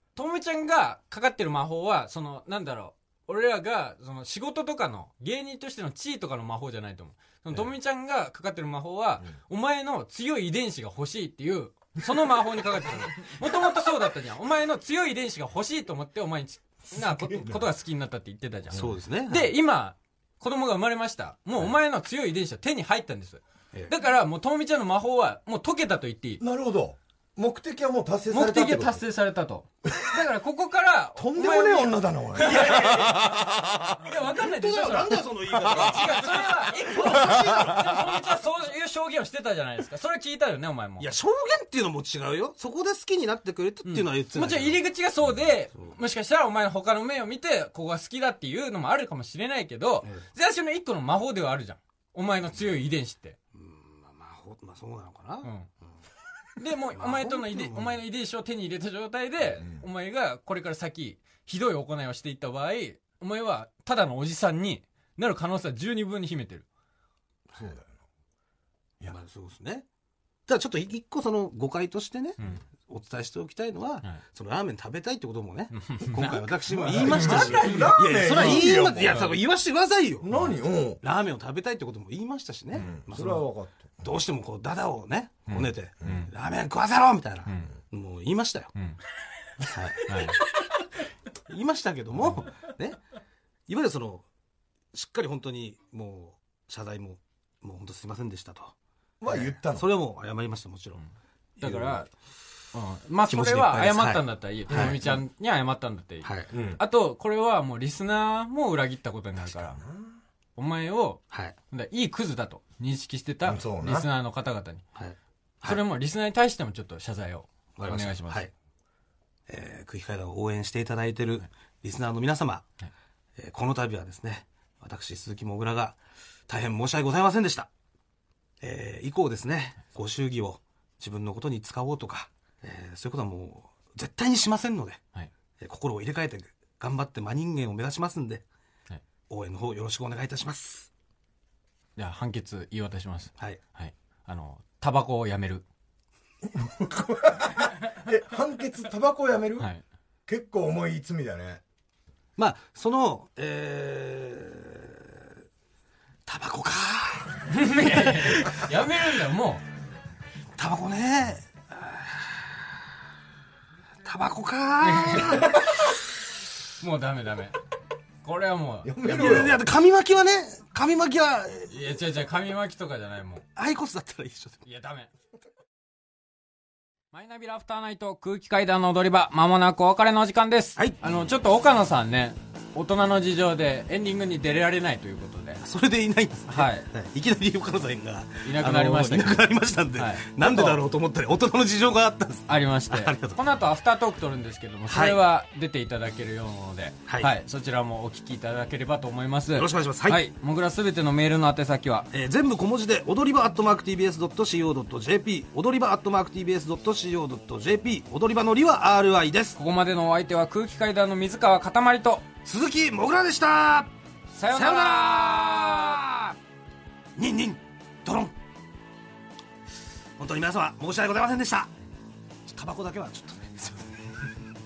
ともみちゃんがかかってる魔法はそのなんだろう俺らがその仕事とかの芸人としての地位とかの魔法じゃないと思うそのともみちゃんがかかってる魔法は、お前の強い遺伝子が欲しいっていうその魔法にかかってる もともとそうだったじゃんお前の強い遺伝子が欲しいと思ってお前にちなことことが好きになったって言ってたじゃんそうですね。で、今、子供が生まれました。もうお前の強い遺伝子は手に入ったんです。ええだから、もう、ともみちゃんの魔法は、もう解けたと言っていい。なるほど。目的はもう達成目ってこ的とは達成されたと。だから、ここから、とんでもねえお前に女だな、おい。いや、わかんないでしょ、それは。違う、だよ、その言いそ方。れは、え、こう、ともみちゃんそういう証言をしてたじゃないですか。それ聞いたよね、お前も。いや、証言っていうのも違うよ。そこで好きになってくれたっていうのは言ってもちろん入り口がそうで、もしかしたらお前の他の面を見て、ここが好きだっていうのもあるかもしれないけど、最初の一個の魔法ではあるじゃん。お前の強い遺伝子って。まあ、まあほまあ、そうなのかな。うん、でもうお前との遺伝お前の遺伝子を手に入れた状態で、お前がこれから先ひどい行いをしていった場合お前はただのおじさんになる可能性は十二分に秘めてるそうだよ。まあ、そうですね。ただちょっと一個その誤解としてね、んお伝えしておきたいのは、いそのラーメン食べたいってこともね、今回私も言いましたし、いまやだいラーメンや、それは言いまいいよもす、ういや、それは言わしてくださいよ。何うん。ラーメンを食べたいってことも言いましたしね、まあ、それは分かっどうしてもこう、ダダをね、こねて、ラーメン食わせろみたいな、もう言いましたよ。はい言いましたけども、ね、いわゆるその、しっかり本当に、もう、謝罪も、もう本当すいませんでしたと。た。は言ったの。それはもう謝りました、もちろん。だから、うん、まあ気そ持ちでれいっぱいはで謝すったんだったらいいよとはいもみちゃんには謝ったんだったらいい、はい。あとこれはもうリスナーも裏切ったことになるからお前をはい。だいいクズだと認識してたうリんスそうなナーの方々にはい。それもリスナーに対してもちょっと謝罪をおわかり願いたします、はい。えー、空気階段を応援していただいているリスナーの皆様、えーこの度はですね、私、鈴木もぐらが大変申し訳ございませんでした。えー以降ですね、ご祝儀を自分のことに使おうとか、えーそういうことはもう絶対にしませんので、はいえー心を入れ替えて頑張って真人間を目指しますんで、はい応援の方よろしくお願いいたします。じゃあ判決言い渡します。はい。はい。あの、タバコをやめる。え、判決、タバコやめるはい。結構重い罪だね。まあ、その、えー、タバコか。やめるんだよ、もタバコね。あータバコ か。う。もうダメダメ。これはもう。やめいろや、いよ。や髪巻きはね、髪巻きは、いや、違う違う、紙巻きとかじゃないもん。アイコスだったらいいでしょ。いや、ダメ。マイナビラフターナイト空気階段の踊り場、まもなくお別れのお時間です。はいあの、ちょっと岡野さんね、大人の事情でエンディングに出られないということで。それでいないんですね。はい。い、きなり岡野さんがいなくなりましたあけのどいなくなりましたんで、はいなんでだろうと思ったら大人の事情があったんですありまして ありがとうこの後アフタートーク取るんですけども、それは出ていただけるようなので、は、はいいそちらもお聞きいただければと思います。よろしくお願いしますは、はいいもぐらすべてのメールの宛先は、えー全部小文字で踊り場 atmarktbs.co.jp 踊り場 atmarktbs.co.jp 踊り場のりは RI ですここまでのお相手は空気階段の水川かたまりと、鈴木もぐらでしたさようさなようなららニンニンドロン本当に皆様申し訳ございま せんでしたちょっとタバコだけはちょっとねすいません